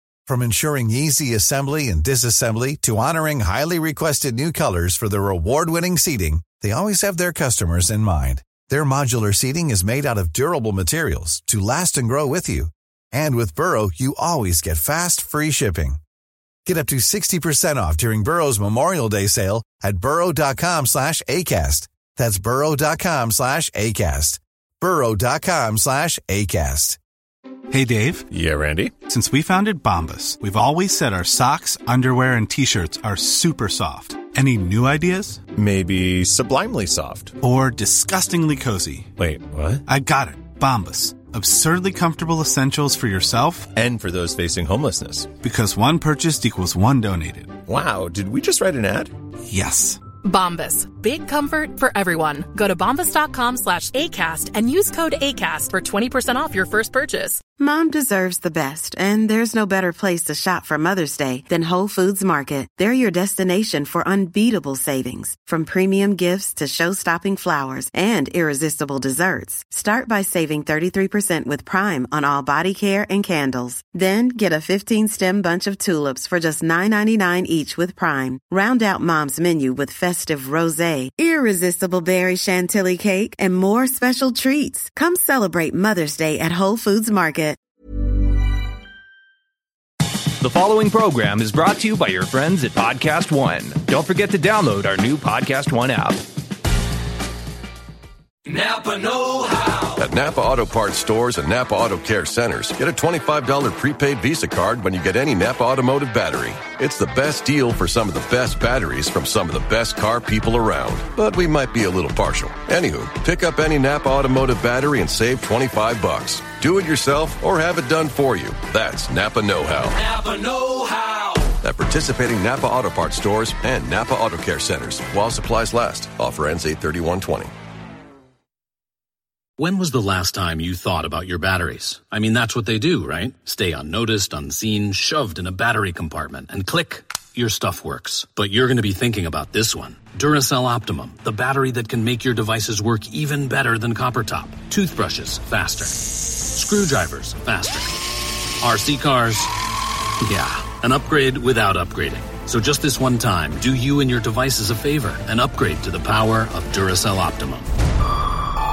From ensuring easy assembly and disassembly to honoring highly requested new colors for their award-winning seating, they always have their customers in mind. Their modular seating is made out of durable materials to last and grow with you. And with Burrow, you always get fast, free shipping. Get up to 60% off during Burrow's Memorial Day sale at burrow.com slash ACAST. That's burrow.com slash ACAST. burrow.com slash ACAST. Hey, Dave. Yeah, Randy. Since we founded Bombus, we've always said our socks, underwear, and t shirts are super soft. Any new ideas? Maybe sublimely soft. Or disgustingly cozy. Wait, what? I got it. Bombus. Absurdly comfortable essentials for yourself And for those facing homelessness. because one purchased equals one donated. Wow, did we just write an ad? Yes. Bombas. Big comfort for everyone. Go to bombas.com slash ACAST and use code ACAST for 20% off your first purchase. Mom deserves the best, and there's no better place to shop for Mother's Day than Whole Foods Market. They're your destination for unbeatable savings, from premium gifts to show-stopping flowers and irresistible desserts. Start by saving 33% with Prime on all body care and candles. Then get a 15-stem bunch of tulips for just $9.99 each with Prime. Round out Mom's menu with festive rosé, irresistible berry chantilly cake, and more special treats. Come celebrate Mother's Day at Whole Foods Market. The following program is brought to you by your friends at Podcast One. Don't forget to download our new Podcast One app. Napa Know How. At Napa Auto Parts stores and Napa Auto Care centers, get a $25 prepaid Visa card when you get any Napa automotive battery. It's the best deal for some of the best batteries from some of the best car people around, but we might be a little partial. Anywho, pick up any Napa automotive battery and save 25 bucks. Do it yourself or have it done for you. That's Napa Know How. Napa Know How. At participating Napa Auto Parts stores and Napa Auto Care centers, while supplies last, offer ends 83120. When was the last time you thought about your batteries? I mean, that's what they do, right? Stay unnoticed, unseen, shoved in a battery compartment, and click, your stuff works. But you're going to be thinking about this one. Duracell Optimum, the battery that can make your devices work even better than copper top. Toothbrushes, faster. Screwdrivers, faster. RC cars, yeah, an upgrade without upgrading. So just this one time, do you and your devices a favor and upgrade to the power of Duracell Optimum.